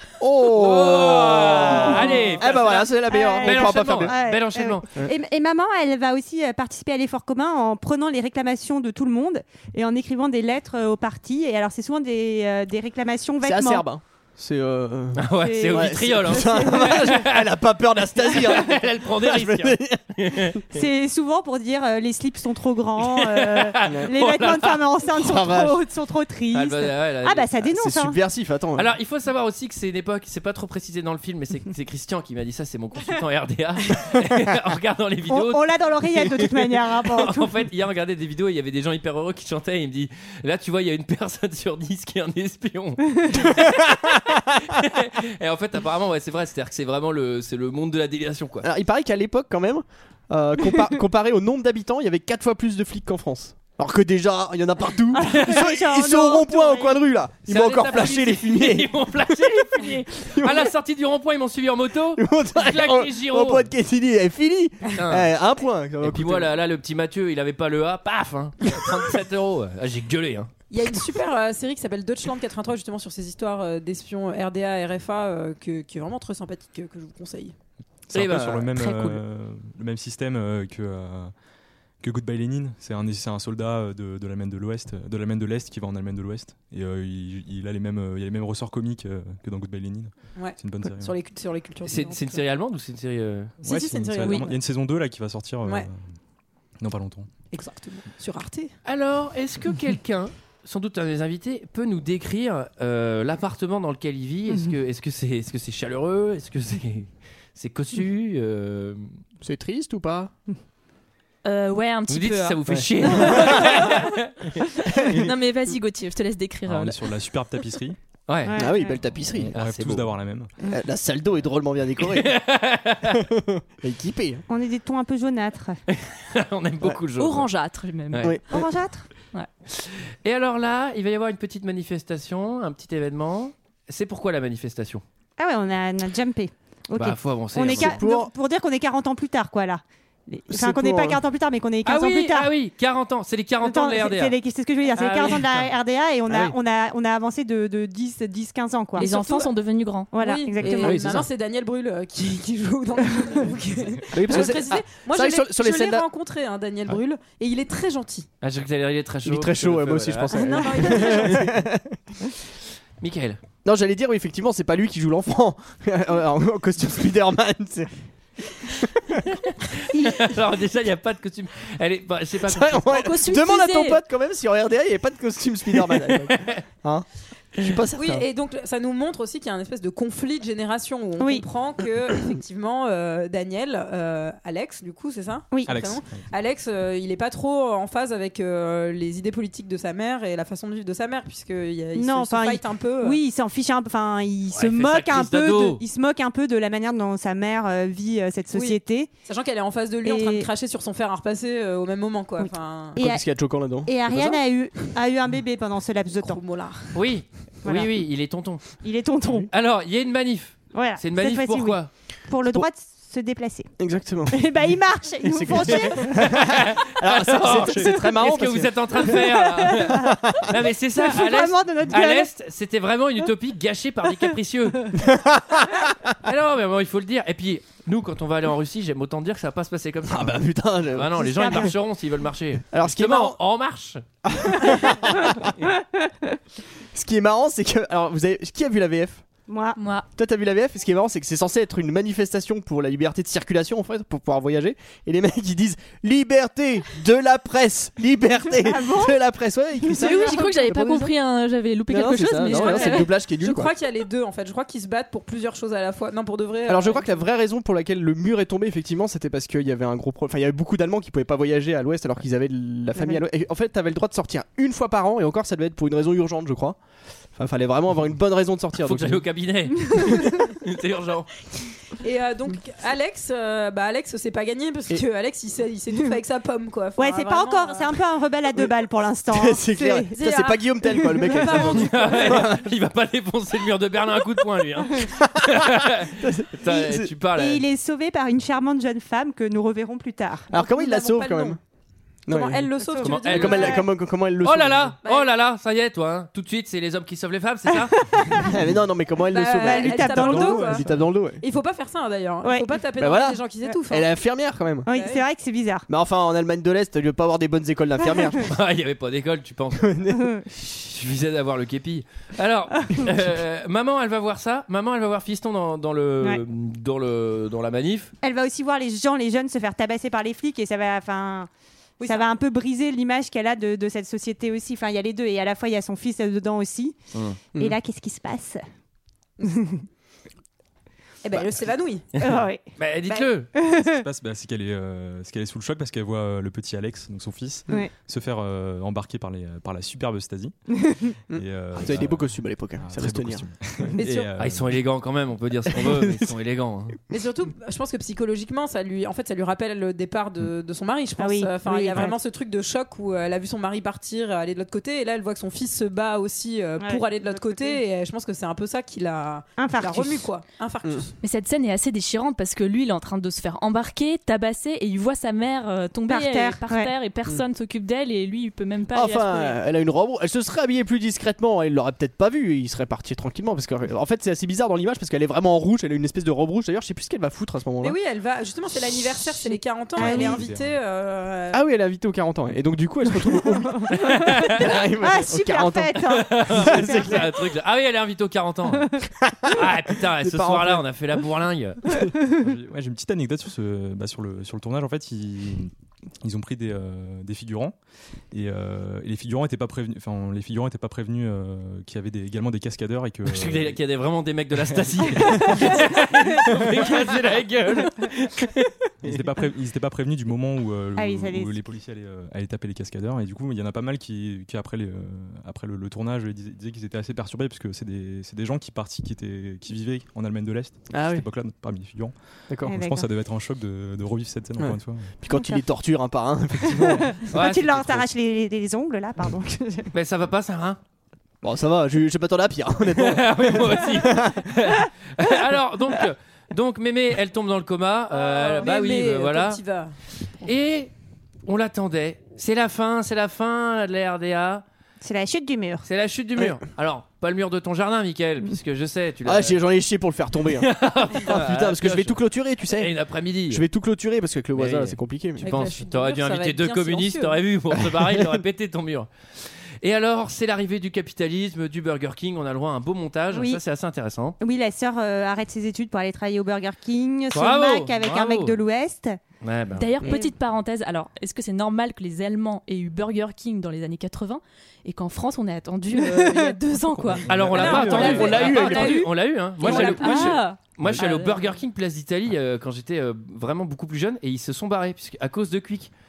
Oh Oh. Allez, Eh ben voilà, c'est la meilleure. Ouais. bel On pourra pas enchaînement. faire mieux. mieux. bel Ouais, enchaînement. et, et maman elle va aussi euh, participer à l'effort commun en prenant les réclamations de tout le monde et en écrivant des lettres euh, au parti et alors c'est souvent des, euh, des réclamations C'est vêtements acerbe. hein. C'est. euh, Ah ouais, c'est au vitriol, hein. Putain, Elle a pas peur d'Astasie. hein. Elle, elle prend des Ah, je risques, hein. me- C'est souvent pour dire euh, les slips sont trop grands, euh, les Oh là vêtements de femmes enceintes sont Oh, la trop, sont trop tristes. Ah, bah, ouais, là, Ah bah ça C'est dénonce. hein. subversif, attends. Alors, il faut savoir aussi que c'est une époque, c'est pas trop précisé dans le film, mais c'est c'est Christian qui m'a dit ça, c'est mon consultant RDA. en regardant les On, vidéos. on l'a dans l'oreillette de toute manière. hein, pendant tout. En fait, hier, on regardait des vidéos et il y avait des gens hyper heureux qui chantaient. Et il me dit Là, tu vois, il y a une personne sur dix qui est un espion. et en fait, apparemment, ouais, c'est vrai. C'est-à-dire que c'est vraiment le, c'est le monde de la délation, quoi. Alors, il paraît qu'à l'époque, quand même, euh, compa- comparé au nombre d'habitants, il y avait 4 fois plus de flics qu'en France. Alors que déjà, il y en a partout. Ah, Ils sont, Genre, ils sont non, au rond-point, au entouré. coin de rue là. Ils C'est m'ont un encore état flashé les policier. fumiers. Ils m'ont flashé les fumiers. À la sortie du rond-point, ils m'ont suivi en moto. Ils m'ont claque au- les gyros. Au point de Cassini, elle est finie. Putain. Eh, un point. ça va Et puis coûter. moi, là, là, le petit Mathieu, il avait pas le A, paf, hein, 37 euros. Ah, j'ai gueulé, hein. Il y a une super euh, série qui s'appelle Deutschland 83 justement sur ces histoires euh, d'espions RDA, RFA euh, que, qui est vraiment très sympathique euh, que, que je vous conseille. Eh C'est un bah, ben, peu sur le même, très cool. euh, le même système euh, que, euh, que Goodbye Lenin. C'est un, c'est un soldat euh, de, de l'Allemagne de l'Ouest, euh, de l'Allemagne de l'Est qui va en Allemagne de l'Ouest. Et euh, il, il a les mêmes, euh, il a les mêmes ressorts comiques euh, que dans Goodbye Lenin. Ouais. C'est une bonne série. Sur les, cult- sur les cultures. C'est différentes, c'est une quoi. série allemande ou c'est une série. euh, Si, si, c'est une série allemande. allemande. Il y a une saison 2 là qui va sortir euh, Ouais. dans pas longtemps. Exactement. Sur Arte. Alors, est-ce que quelqu'un, sans doute un des invités, peut nous décrire euh, l'appartement dans lequel il vit Est-ce que est-ce que c'est est-ce que c'est chaleureux Est-ce que c'est c'est cossu euh, C'est triste ou pas Euh, ouais, un Vous petit dites peu. si ça hein. vous fait chier. Non mais vas-y Gauthier, je te laisse décrire. Alors, euh, on la- est sur de la superbe tapisserie. Ouais. Ouais. Ah oui, belle tapisserie. on Ah, rêve c'est tous beau. d'avoir la même. Euh, La salle d'eau est drôlement bien décorée. Équipée. On est des tons un peu jaunâtres. On aime beaucoup le jeu. Orangeâtre même. Ouais. Oui. Orangeâtre Et alors là, il va y avoir une petite manifestation, un petit événement. C'est pourquoi la manifestation Ah ouais, on a, on a jumpé. Ok. Bah, faut avancer. on est avant- ca- pour- donc, pour dire qu'on est 40 ans plus tard, quoi, là. Les- Enfin, C'est qu'on n'est pour, pas euh, 40 ans plus tard, mais qu'on est Ah 15 ans oui, plus tard. ah oui, 40 ans, c'est les 40 ans de la Attends, c'est- RDA. c'est les- C'est ce que je veux dire, c'est Ah les 40 oui, ans de la RDA et on a, Ah oui. on a, on a avancé de, de 10, 10, 15 ans, quoi. Les surtout, enfants sont devenus grands. Voilà, Oui, exactement. Et Oui, c'est maintenant, ça. c'est Daniel Brühl euh, qui, qui joue dans le film. Donc, euh, Oui, je parce que veux c'est- préciser. ah, Moi, je c'est vrai l'ai que sur- sur les je scènes l'ai là- Ah. rencontré, hein, Daniel Brühl, et il est très gentil. Ah, je crois que il est très chaud. il est très chaud, ouais, moi aussi je pense. Ah, non, non, il est très Michael. Non, j'allais dire, oui, effectivement, c'est pas lui qui joue l'enfant en en costume Spider-Man. c'est- Alors déjà, il n'y a pas de costume. Elle est, bah, je sais pas. C'est vrai, ouais. costume Demande à ton fusé. pote quand même si en RDA il n'y avait pas de costume Spider-Man. hein Je suis pas certain. Oui, et donc ça nous montre aussi qu'il y a un espèce de conflit de génération où on Oui. comprend que effectivement euh, Daniel, euh, Alex, du coup, c'est ça Oui. Alex. Notamment. Alex, euh, il est pas trop en phase avec euh, les idées politiques de sa mère et la façon de vivre de sa mère, puisque il, y a- il Non, se, se enfin, fight un peu. euh, Oui, il s'en fiche un peu. Enfin, il se il fait sa moque un crise peu. d'ado. De, il se moque un peu de la manière dont sa mère euh, vit euh, cette Oui. société. Sachant qu'elle est en face de lui, en Et- train de cracher sur son fer à repasser euh, au même moment, quoi. Oui. Enfin, Et, Qu'est-ce qu'il y a de choquant là-dedans et Ariane a eu, a eu un bébé pendant ce laps de temps. gros mollard. Oui, Voilà. oui, oui, il est tonton. Il est tonton. Alors, il y a une manif. Voilà. C'est une Ah, Cette manif fois-ci, pourquoi oui. Pour le droit de se déplacer. Exactement. Et bah, il marche. Ils nous C'est font chier. Alors, ça, Oh, Alors, c'est- c'est très marrant. Qu'est-ce que parce vous êtes en train de faire là Non mais c'est ça, Ça à fout l'Est, vraiment de notre à gueule. l'Est, c'était vraiment une utopie gâchée par des capricieux. Alors, mais bon, il faut le dire. Et puis, nous, quand on va aller en Russie, j'aime autant dire que ça va pas se passer comme ça. Ah bah putain. je- Ah non, les gens ils J'espère. marcheront s'ils veulent marcher. Alors, ce qui est marrant, Justement, en marche ce qui est marrant, c'est que alors vous avez qui a vu la VF Moi. Moi, Toi, t'as vu la VF et Ce qui est marrant, c'est que c'est censé être une manifestation pour la liberté de circulation en fait, pour pouvoir voyager. Et les mecs ils disent liberté de la presse, liberté de la presse. Ouais, ils crient ça. oui, Ah j'ai cru que j'avais pas T'as entendu ça compris, hein, j'avais loupé Non, quelque c'est chose, ça, mais non, je crois non, que- c'est le doublage qui est nul. Je quoi. crois qu'il y a les deux en fait. Je crois qu'ils se battent pour plusieurs choses à la fois. Non, pour de vrai. Alors je euh, crois que la vraie raison pour laquelle le mur est tombé effectivement c'était parce qu'il y avait un gros problème. Enfin il y avait beaucoup d'Allemands qui pouvaient pas voyager à l'ouest alors qu'ils avaient de la famille à l'ouest. Et En fait t'avais le droit de sortir une fois par an et encore ça devait être pour une raison urgente je crois. Enfin fallait vraiment avoir une bonne raison de sortir. Faut donc- que j'aille au cabinet C'est urgent Et euh, donc Alex, euh, bah Alex, c'est pas gagné parce Et- que Alex, il s'est- il s'étouffe avec sa pomme quoi. Enfin, Ouais, c'est pas vraiment, encore. euh, C'est un peu un rebelle à deux balles pour l'instant. hein. c'est clair. c'est- Ça, c'est pas Guillaume Tell quoi le mec. pas vendu. Ah Il va pas défoncer le mur de Berlin à coup de poing lui hein. Putain, c'est- Ah Tu parles Et il est sauvé par une charmante jeune femme que nous reverrons plus tard. Alors comment il la Nous sauve n'avons pas quand le même nom. Comment elle le sauve tu Comment veux dire elle, comment elle- comment- comment elle le Oh sauve là là, oh là là, ça y est, toi, hein. tout de suite, c'est les hommes qui sauvent les femmes, c'est ça Ah, mais non, non, mais comment elle le Bah, sauve elle lui tape dans le dos, quoi. Elle lui tape dans le dos, ouais. Il faut pas faire ça hein, d'ailleurs. Il Ouais. faut pas taper Bah dans voilà. les gens qui s'étouffent. hein. Elle est infirmière quand même. Oui, c'est vrai que c'est bizarre. Mais enfin, en Allemagne de l'Est, il ne pas avoir des bonnes écoles d'infirmières. je pense. Ah, Il n'y avait pas d'école, tu penses suffisait d'avoir le képi. Alors, euh, maman, elle va voir ça. Maman, elle va voir Fiston dans, dans le, Ouais. dans le dans la manif. Elle va aussi voir les gens, les jeunes, se faire tabasser par les flics et ça va, enfin. Oui, ça ça- va un peu briser l'image qu'elle a de, de cette société aussi. Enfin, il y a les deux. Et à la fois, il y a son fils dedans aussi. Mmh. Et Mhm. là, qu'est-ce qui se passe Eh ben, elle s'évanouit. Ah ouais. Mais dites-le. Ce qui se passe, bah, c'est qu'elle est, euh, c'est qu'elle est sous le choc parce qu'elle voit euh, le petit Alex, donc son fils, Ouais. se faire euh, embarquer par, les, par la superbe Stasi. et, euh, Ah, Vous avez des beaux costumes à l'époque, hein. un ça très va se beau tenir. costume. Mais Et, sur- euh, Ah, ils sont élégants quand même. On peut dire ce qu'on veut, mais ils sont élégants. hein. Mais surtout, je pense que psychologiquement, ça lui, en fait, ça lui rappelle le départ de, de son mari, je pense. Ah oui, Enfin, oui, il y a ouais. vraiment ce truc de choc où euh, elle a vu son mari partir, euh, aller de l'autre côté, et là, elle voit que son fils se bat aussi euh, Ouais, pour aller de l'autre côté, et euh, je pense que c'est un peu ça qui la, qui la Infarctus. remue, quoi. Mm. Infarctus. Mais cette scène est assez déchirante parce que lui, il est en train de se faire embarquer, tabasser, et il voit sa mère euh, tomber Par et- terre, par ouais. terre et personne s'occupe d'elle, et lui, il peut même pas. aller la Enfin, sauver. euh, elle a une robe. Elle se serait habillée plus discrètement. Elle l'aurait peut-être pas vu. Il serait parti tranquillement. Parce que, en fait, c'est assez bizarre dans l'image parce qu'elle est vraiment en rouge. Elle a une espèce de robe rouge. D'ailleurs, je sais plus ce qu'elle va foutre à ce Mais moment-là. oui, elle va, justement, c'est l'anniversaire, c'est les 40 ans, Ah elle est oui. invitée. euh, Ah oui, elle est invitée aux 40 ans. Et donc, du coup, elle se retrouve au. Elle arrive Ah, aux super 40 ans. fête hein. C'est que c'est un truc. Ah oui, elle est invitée aux 40 ans. Ah putain, C'est ce pas soir-là, rentré. on a fait la bourlingue. j'ai ouais, j'ai une petite anecdote sur, ce, bah, sur, le, sur le tournage. En fait, ils, ils ont pris des, euh, des figurants et, euh, et les figurants n'étaient pas prévenus. Enfin, les figurants étaient pas prévenus euh, qu'il y avait des- également des cascadeurs et que. Je sais qu'il y a- qu'il y a des- vraiment des mecs de la Stasi. Ils ont fait casser la gueule. Ils n'étaient pas, pré- ils étaient pas prévenus du moment où, euh, Ah oui, où- ça les- où les policiers allaient, euh, allaient taper les cascadeurs. Et du coup, il y en a pas mal qui, qui après, les, euh, après le, le tournage, ils disaient, disaient qu'ils étaient assez perturbés parce que c'est des, c'est des gens qui, partis, qui, étaient, qui vivaient en Allemagne de l'Est à Ah cette oui, époque-là, parmi les figurants. d'accord. Ouais. Donc, je pense que ça devait être un choc de, de revivre cette scène encore Ouais. une fois. Puis quand il les torture un par un. Ouais, Quand tu leur c'était trop. t'arraches les, les- les ongles, là, pardon. Mais ça hein. va pas, Sarah Bon, ça va. Je je vais pas t'en pire. Honnêtement. Ah Oui, moi aussi. Alors, donc, donc Mémé, elle tombe dans le coma. Euh, bah oui, Oh, Mémé, bah, voilà. quand il va. Et on l'attendait. C'est la fin, c'est la fin de la RDA. C'est la chute du mur. C'est la chute du mur. Alors, pas le mur de ton jardin, Mm. Michael, puisque je sais, tu l'as. Ah, j'ai- j'en ai chié pour le faire tomber. hein. Ah, putain, parce que je vais tout clôturer, tu Et sais. une après-midi. Je vais tout clôturer parce qu'avec le Mais voisin, oui. là, c'est compliqué. mais- Tu Avec la penses, chute du t'aurais dû mur, ça va inviter être deux bien communistes, silencieux. t'aurais vu, pour se barrer, ils t'auraient pété ton mur. Et alors, c'est l'arrivée du capitalisme, du Burger King, on a le droit à un beau montage, Oui. ça c'est assez intéressant. Oui, la sœur euh, arrête ses études pour aller travailler au Burger King, son Bravo, Mac avec un bravo. mec de l'Ouest. Ouais, ben. D'ailleurs, Mm. Et- petite parenthèse, alors est-ce que c'est normal que les Allemands aient eu Burger King dans les années 80 et qu'en France on a attendu euh, il y a deux ans quoi Alors on l'a Non, pas on attendu, l'a- on l'a eu, pas on l'a attendu. eu. on l'a eu. hein. Moi, on j'ai l'a le- pas- moi, j'ai- Ah Moi, je suis allé au Ah, Burger King Place d'Italie euh, quand j'étais euh, vraiment beaucoup plus jeune et ils se sont barrés puisque à cause de Quick.